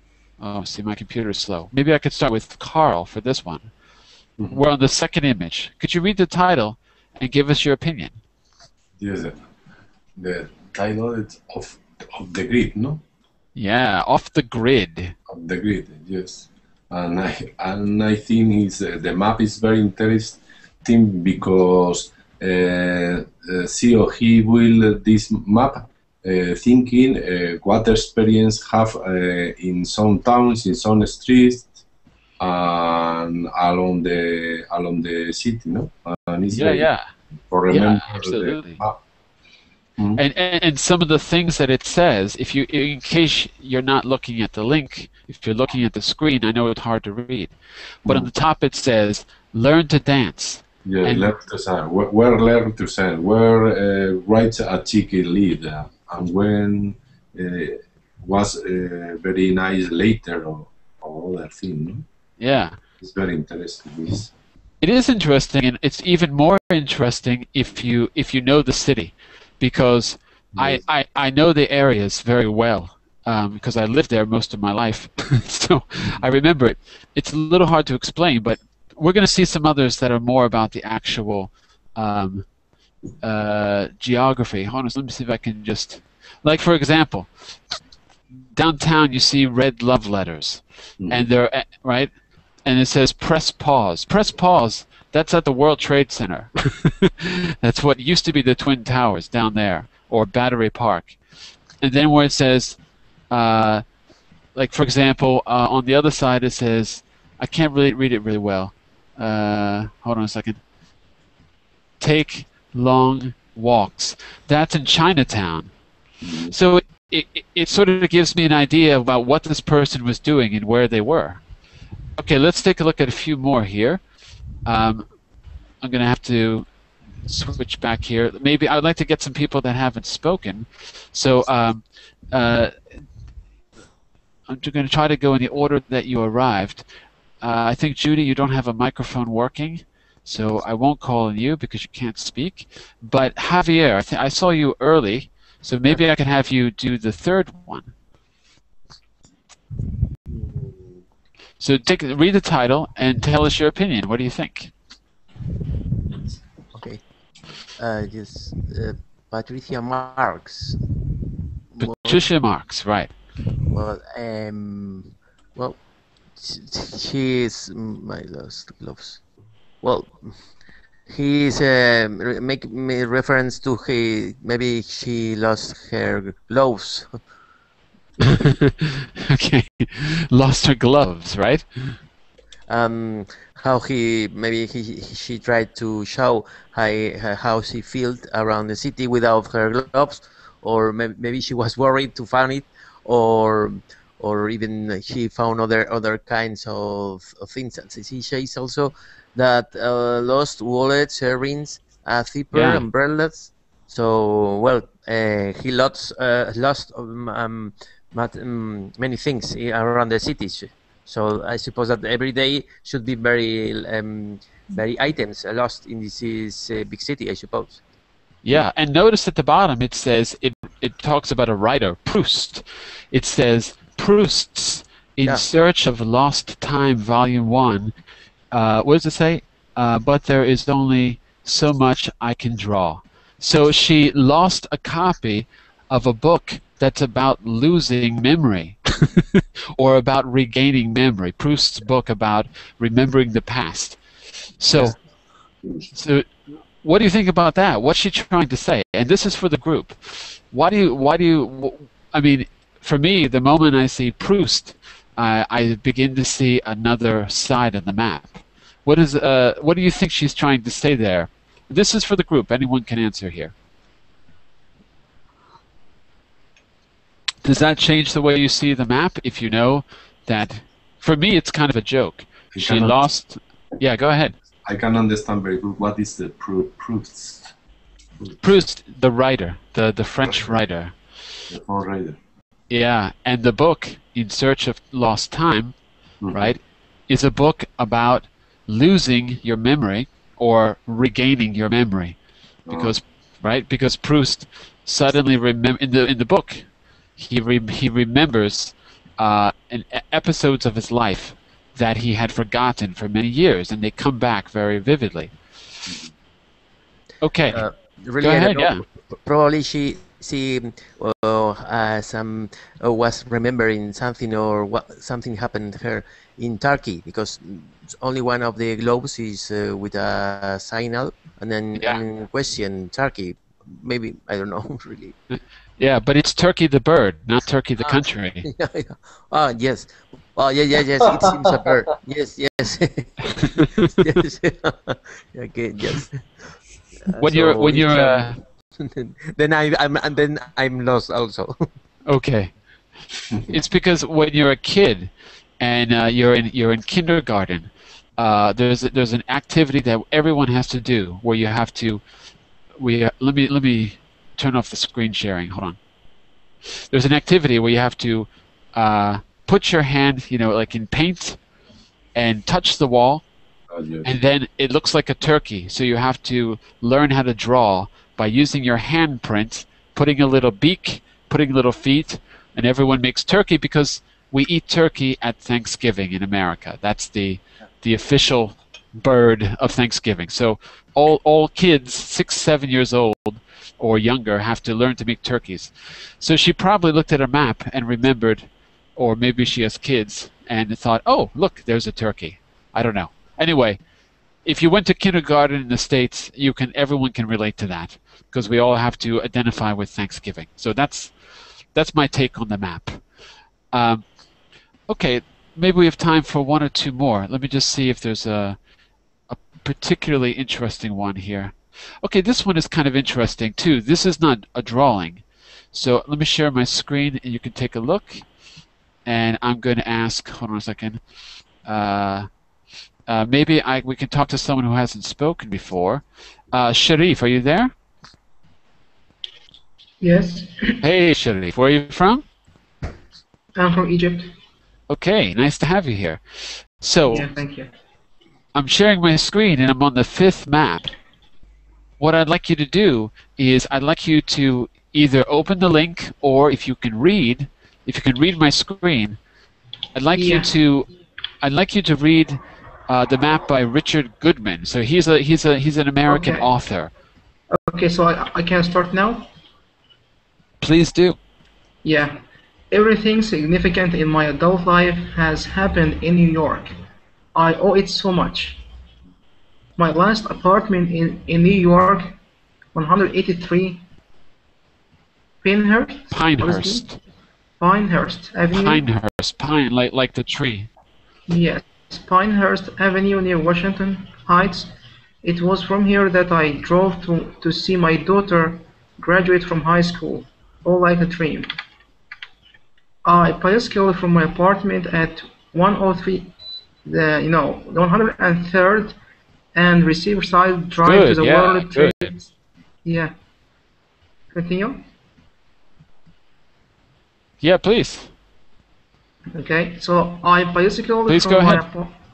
Oh, see, my computer is slow. Maybe I could start with Carl for this one. Mhm. We're on the second image. Could you read the title and give us your opinion? Yes. The, title is of of the grid, no? Yeah, off the grid. Of the grid, yes. And I and I think is uh, the map is very interesting because uh, uh, he will this map uh, thinking uh, what experience have uh, in some towns, in some streets, and along the along the city, no? And it's Yeah, very yeah. for remember absolutely. the map. Mhm. And, and some of the things that it says, if you in case you're not looking at the link, if you're looking at the screen, I know it's hard to read, but on the top it says "Learn to dance." Yeah, learn to sing. Where, where learn to sing? Where uh, write a cheeky lead? And when uh, was uh, very nice later or, or other thing. No? Yeah, It's very interesting. This. it is interesting, and it's even more interesting if you if you know the city, because I, Yes. I, I know the areas very well um, because I lived there most of my life, so I remember it. It's a little hard to explain, but we're going to see some others that are more about the actual um, uh, geography. Hold on, let me see if I can just, like for example, downtown you see red love letters, Mhm. and they're uh, right, and it says press pause. Press pause. That's at the World Trade Center. That's what used to be the Twin Towers down there, or Battery Park. And then where it says, uh, like for example, uh, on the other side it says, I can't really read it really well. Uh, hold on a second. Take long walks. That's in Chinatown. So it, it, it sort of gives me an idea about what this person was doing and where they were. Okay, let's take a look at a few more here. Um, I'm going to have to switch back here. Maybe I would like to get some people that haven't spoken. So um, uh, I'm going to try to go in the order that you arrived. Uh, I think Judy, you don't have a microphone working, so I won't call on you because you can't speak. But Javier, I, th- I saw you early, so maybe I can have you do the third one. So take read the title and tell us your opinion. What do you think? Okay. Uh, yes, uh, Patricia Marx. Patricia Marx, right? Well, um, well, she is my lost gloves. Well, he's um, re- make me reference to he maybe she lost her gloves. okay, lost her gloves, right? um, how he maybe he, he- she tried to show how, how she felt around the city without her gloves, or maybe, maybe she was worried to find it, or or even she found other other kinds of, of things. She says also that uh, lost wallets, earrings, a zipper, Yeah. umbrellas. So well, uh, he lost uh, lost um, um, um, many things around the cities. So I suppose that every day should be very um, very items lost in this uh, big city. I suppose. Yeah, and notice at the bottom it says it it talks about a writer, Proust. It says Proust's In Yeah. Search of Lost Time, Volume One. Uh, what does it say? Uh, but there is only so much I can draw. So she lost a copy of a book that's about losing memory or about regaining memory. Proust's book about remembering the past. So, so what do you think about that? What's she trying to say? And this is for the group. Why do you? Why do you? I mean, for me, the moment I see Proust, I, I begin to see another side of the map. What is? Uh, what do you think she's trying to say there? This is for the group. Anyone can answer here. Does that change the way you see the map? If you know that, for me, it's kind of a joke. I She cannot- lost. Yeah, go ahead. I can understand very good what is the pro- proofs. Proust, the writer, the the French writer. The phone rider. Yeah, and the book In Search of Lost Time, Mhm. right, is a book about losing your memory or regaining your memory, because right because Proust suddenly remem in the in the book he re- he remembers uh, an, episodes of his life that he had forgotten for many years, and they come back very vividly. Okay. Uh, really, Go ahead, don't. Probably she she uh, uh, some uh, was remembering something or what something happened to her in Turkey because only one of the globes is uh, with a signal and then Yeah. in question Turkey. Maybe I don't know really. yeah, but it's Turkey the bird, not Turkey the Ah. country. yeah, yeah. Ah, yes. Oh, yeah, yeah, yes. It seems a bird. Yes, yes. yes. okay, yes. Uh, when you're when you're uh, um, then I, I'm and then I'm lost also. Okay. it's because when you're a kid and uh, you're in you're in kindergarten, uh, there's there's an activity that everyone has to do where you have to. We uh, let me let me turn off the screen sharing. Hold on. There's an activity where you have to uh, put your hand, you know, like in paint, and touch the wall, yes. and then it looks like a turkey. So you have to learn how to draw by using your handprint, putting a little beak, putting little feet, and everyone makes turkey because we eat turkey at Thanksgiving in America. That's the the official bird of Thanksgiving. So all all kids six seven years old or younger have to learn to make turkeys. So she probably looked at a map and remembered, or maybe she has kids and thought, oh look, there's a turkey. I don't know. Anyway, if you went to kindergarten in the states, you can everyone can relate to that because we all have to identify with Thanksgiving. So that's that's my take on the map. Um, okay, maybe we have time for one or two more. Let me just see if there's a a particularly interesting one here. Okay, this one is kind of interesting too. This is not a drawing. So let me share my screen and you can take a look. And I'm going to ask, hold on a second. Uh, uh, maybe I, we can talk to someone who hasn't spoken before. Uh, Sharif, are you there? Yes, Hey, Sharif, where are you from? I'm from Egypt. Okay, nice to have you here. So, Yeah, thank you. I'm sharing my screen and I'm on the fifth map. What I'd like you to do is I'd like you to either open the link or if you can read, if you can read my screen, I'd like Yeah. you to I'd like you to read uh, the map by Richard Goodman. So he's a he's a he's an American Okay. author. Okay, so I, I can start now? Please do. Yeah. Everything significant in my adult life has happened in New York. I owe it so much. My last apartment in, in New York, 183 Pinehurst? What is it? Pinehurst. Pinehurst Avenue. Pinehurst. Pine like like the tree. Yes, Pinehurst Avenue near Washington Heights. It was from here that I drove to, to see my daughter graduate from high school, all like a dream. I bicycled from my apartment at 103, the you know, 103rd and Riverside Drive to the yeah, World good. Trade. Yeah. Continue. Yeah, please. Okay, so I bicycled Please from go my ahead. apart-